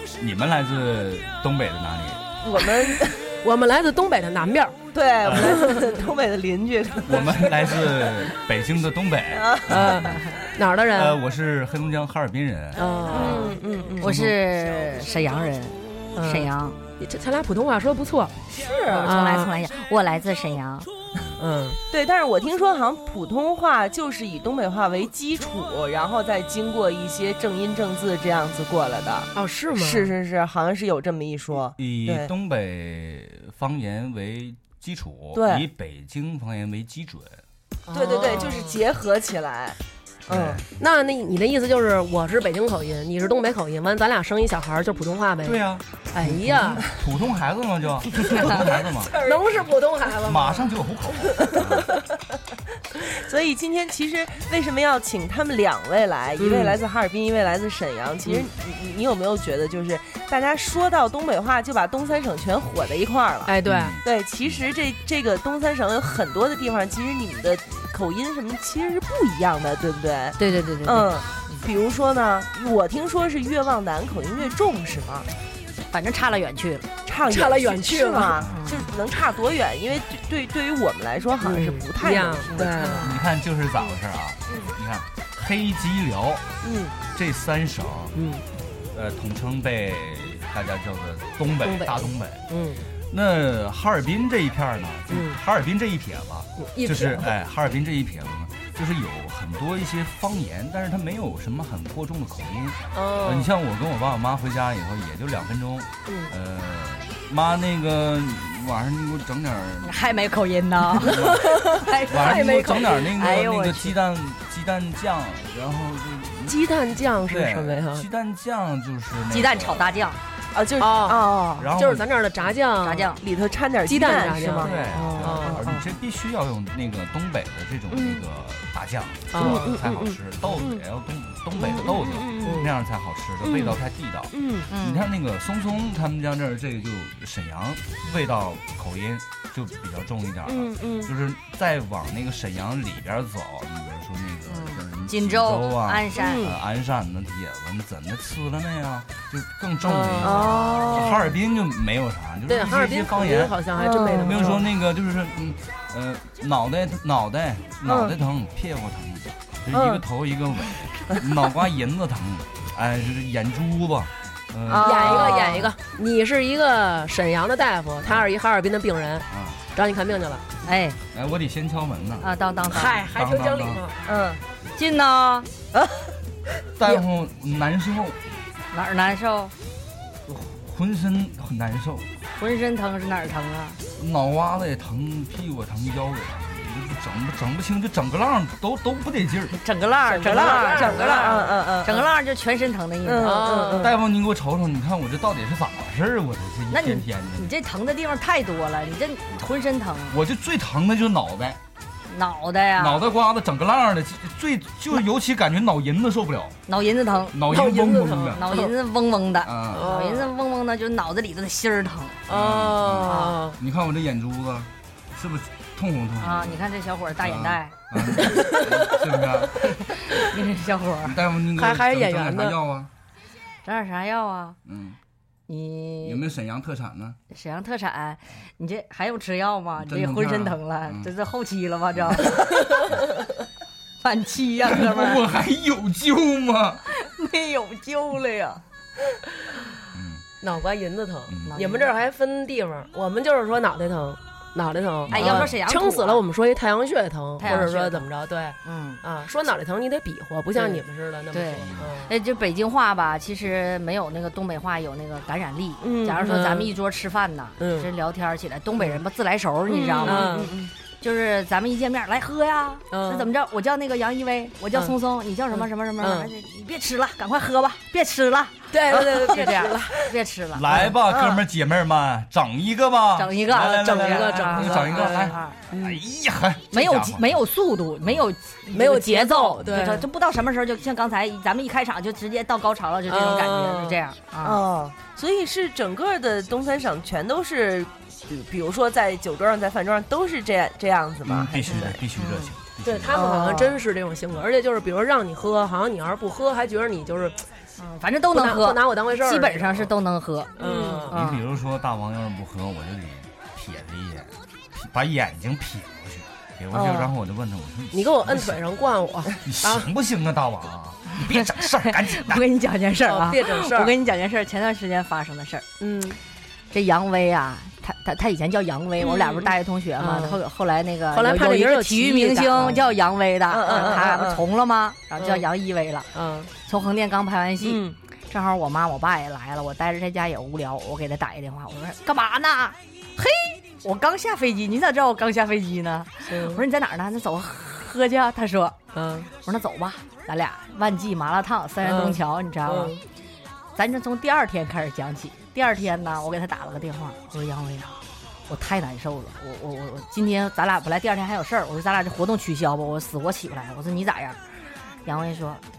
你们来自东北的哪里？我们，我们来自东北的南边儿，对，我们来自 东北的邻居。我们来自北京的 东北，嗯，哪儿的呃，人？我是黑龙江哈尔滨人，嗯，嗯嗯嗯，我是沈阳人，嗯沈阳，你这咱俩普通话说的不错，啊是我从来从来我来自沈阳，嗯，对，但是我听说好像普通话就是以东北话为基础，然后再经过一些正音正字这样子过来的。哦，是吗？是是是，好像是有这么一说。以对东北方言为基础，对以北京方言为基准，对对对，就是结合起来。哦嗯，那那你的意思就是我是北京口音，你是东北口音，完咱俩生一小孩儿就普通话呗？对。呀，哎呀，普通孩子嘛 就，普通孩子嘛，能 是普通孩子吗？马上就有户口。所以今天其实为什么要请他们两位来，一位嗯来自哈尔滨，一位来自沈阳。其实你你你有没有觉得，就是大家说到东北话，就把东三省全火在一块儿了？哎，对，对，其实这这个东三省有很多的地方，其实你们的口音什么其实是不一样的，对不对？对对对对，对，嗯，比如说呢，我听说是越往南口音越重，是吗？反正差了远去了。差差了远去嗯是了吗？就是能差多远？因为对对于我们来说，好像是不太嗯一能样听对得出。你看就是咋回事啊？嗯你看黑吉辽嗯，这三省，嗯呃，统称被大家叫做东东北北大东北。嗯那哈尔滨这一片儿呢，就嗯哈尔滨这一撇子，一就是撇哎，哈尔滨这一撇子呢，就是有很多一些方言，但是它没有什么很过重的口音。嗯呃你哦，像我跟我爸我妈回家以后，也就两分钟，嗯呃，妈那个晚上你给我整点儿，嗯还没口音 呢，晚上你给我整点儿哎那呦个那我个去鸡蛋鸡蛋酱，然后就鸡蛋酱是对什么呀？鸡蛋酱就是那个鸡蛋炒，大酱，啊，就是哦哦，然后就是咱这儿的炸酱，炸酱，里头掺点鸡蛋蛋炸是酱吗对，？对哦而哦你这必须要用那个东北的这种那个大酱嗯做的才好吃，豆子也要东东北的豆子嗯那样才好吃，这味道才地道。嗯，你看那个松松他们家这儿，这个就沈阳味道口音就比较重一点了，嗯嗯就是再往那个沈阳里边走，你比如说说嗯那个叫锦州啊、鞍山呃鞍山的铁子，你怎么吃了那呀？就更正了一哦些。哈尔滨就没有啥，就是嗯对哈尔嗯一些滨方口言嗯音好像还真没那么没有重说那个就是说嗯呃脑袋脑袋脑袋疼，屁股疼，就一个嗯头一个尾，嗯脑瓜银子疼，哎，就是眼珠子，嗯、啊哦演一哦个，演一个。你是一个沈阳的大夫，他是一哈尔滨的病人，找你看病去了。哎，啊哎，我得先敲门呢。啊，当当当，嗨还挺讲理呢嗯，进呢，大夫难受，哪儿难受？浑身很难受，浑身疼是哪儿疼啊？脑瓜子也疼，屁股疼，腰也疼，就是整不整不清，就整个浪都都不得劲儿，整个浪整个浪整个嗯浪，嗯嗯嗯整个浪就全身疼的嗯嗯意思。大夫，你给我瞅瞅，你看我这到底是咋回事儿？我这是那一你天天的，你这疼的地方太多了，你这浑身疼，我这最疼的就是脑袋，脑袋呀，脑袋瓜子整个浪的，最就尤其感觉脑银子受不了，脑银子疼，脑银子嗡嗡的，脑银子嗡嗡的，嗯啊脑银子嗡嗡的，就是脑子里头的心儿疼哦嗯啊！你看我这眼珠子，是不是痛红痛红？啊啊！你看这小伙儿大眼袋，是不是？ 你这小伙大夫，你儿给我整整点啥药啊？整点啥药啊？嗯，有你没有沈阳特产呢？沈阳特产，你这还用吃药吗？你真这疼浑片身儿啊疼了嗯，这是后期了吧？这 晚期呀，哥们儿， 我还有救吗？没有救了呀。嗯脑瓜银子疼，嗯你们这儿还分地方，我们就是说脑袋疼，脑袋疼。嗯哎要说沈阳土啊撑死了，我们说一太阳穴疼，太或阳穴者说怎么着，对，嗯啊，说脑袋疼你得比划，不像你们似的那么对说。，嗯哎，就北京话吧，其实没有那个东北话有那个感染力。嗯假如说咱们嗯一桌吃饭呐，嗯这聊天儿起来，东北人吧自来熟儿，你知道吗？嗯嗯嗯就是咱们一见面来喝呀，那怎么着？我叫那个杨一威，我叫嗯松松，你叫什么什么什么？嗯你别吃了，赶快喝吧，别吃 了。对对对对就这样别吃了，别吃了。来吧，嗯哥们儿姐妹儿们，整一个吧，整一个来来来整来一个来整一个整一个，嗯来嗯，哎呀，还没有这家节嗯伙没有速度，没有没有节奏，对就就不知道什么时候，就像刚才咱们一开场就直接到高潮了，就这种感觉，嗯就这样啊。哦，所以是整个的东三省全都是，比比如说在酒桌上、在饭桌上都是这样这样子吗嗯？必须的，必须热情。对他们哦好像真是这种性格，而且就是比如让你喝，好像你要是不喝，还觉得你就是，嗯反正都能不拿喝，不拿我当回事儿，基本上是都能喝。嗯啊你比如说大王要是不喝，我就得瞥他一眼，瞥把眼睛瞥过去，瞥过去，嗯哦然后我就问他，我说你给我摁腿上灌哦我，你行不行啊，大王？你别整事儿，赶紧 的我。跟你讲件事儿啊，哦别整事儿我跟你讲件事儿，前段时间发生的事儿。嗯，这杨威啊，他他他以前叫杨威，我们俩不是大学同学嘛。嗯后后来那个后来有怕这有一人个有体育歧义明感星叫杨威的，嗯嗯嗯他嗯不嗯从了吗？然后叫嗯杨一威了。嗯从横店刚拍完戏，嗯正好我妈我爸也来了，我待着在家也无聊，我给他打一电话，我说干嘛呢？嘿，我刚下飞机，你咋知道我刚下飞机呢？我说你在哪儿呢？那走喝去啊。他说，嗯我说那走吧，咱俩万记麻辣烫三元东桥，你知道吗？嗯咱就从第二天开始讲起。第二天呢，我给他打了个电话，我说杨伟啊，我太难受了，我我我我今天咱俩本来第二天还有事儿，我说咱俩这活动取消吧，我死活起不来。我说你咋样？杨伟说，